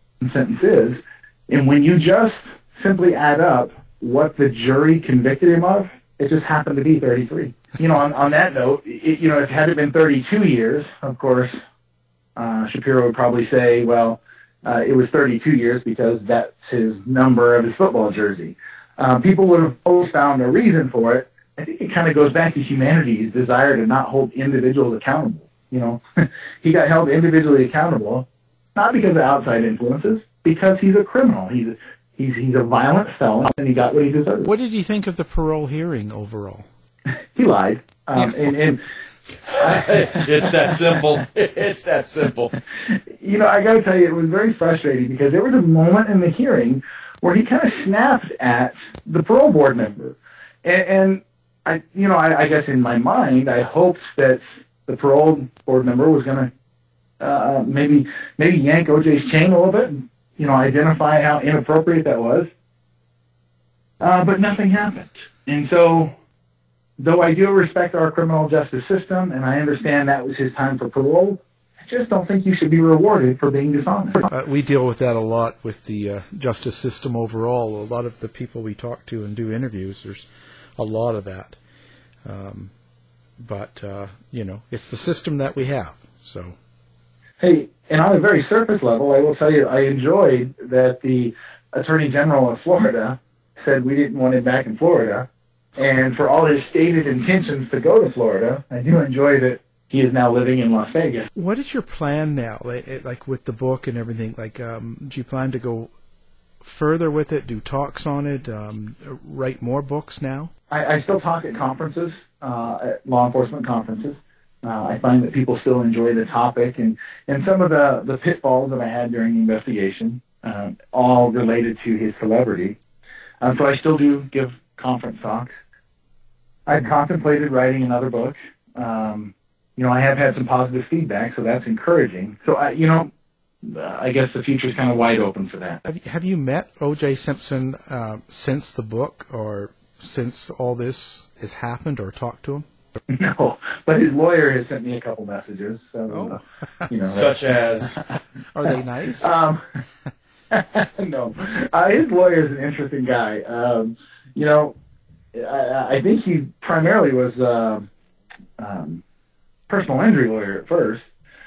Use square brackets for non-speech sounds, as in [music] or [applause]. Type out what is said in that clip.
sentence is, and when you just simply add up what the jury convicted him of, it just happened to be 33. You know, on, on that note, it, you know, if it had been 32 years, of course, uh, Shapiro would probably say, well, uh, it was 32 years because that's his number of his football jersey um, people would have always found a reason for it. I think it kind of goes back to humanity's desire to not hold individuals accountable. You know, [laughs] he got held individually accountable, not because of outside influences, because he's a criminal. He's He's he's a violent felon, and he got what he deserved. What did you think of the parole hearing overall? [laughs] he lied, um, and, and [laughs] it's that simple. It's that simple. You know, I got to tell you, it was very frustrating because there was a moment in the hearing where he kind of snapped at the parole board member, and, and I, you know, I, I guess in my mind, I hoped that the parole board member was going to uh, maybe maybe yank OJ's chain a little bit, and you know, identify how inappropriate that was. Uh, but nothing happened, and so though I do respect our criminal justice system and I understand that was his time for parole, I just don't think you should be rewarded for being dishonest. Uh, we deal with that a lot with the uh, justice system overall. A lot of the people we talk to and do interviews, there's a lot of that. Um, but, uh, you know, it's the system that we have. So. Hey, and on a very surface level, I will tell you, I enjoyed that the Attorney General of Florida said we didn't want him back in Florida and for all his stated intentions to go to Florida, I do enjoy that he is now living in Las Vegas. What is your plan now, like, eh, with the book and everything? Like, um, do you plan to go further with it, do talks on it, um, write more books now? I, I still talk at conferences, uh, at law enforcement conferences. Uh, I find that people still enjoy the topic and, and some of the, the pitfalls that I had during the investigation, uh, all related to his celebrity. Um, so I still do give conference talks. I've contemplated writing another book. Um, you know, I have had some positive feedback, so that's encouraging. So, I, you know, uh, I guess the future is kind of wide open for that. Have you, have you met O.J. Simpson uh, since the book, or since all this has happened, or talked to him? [laughs] No, but his lawyer has sent me a couple messages. So, oh. uh, [laughs] you know, such as are they nice? Um, [laughs] no, uh, his lawyer is an interesting guy. Um, you know, I, I think he primarily was uh, um, personal injury lawyer at first.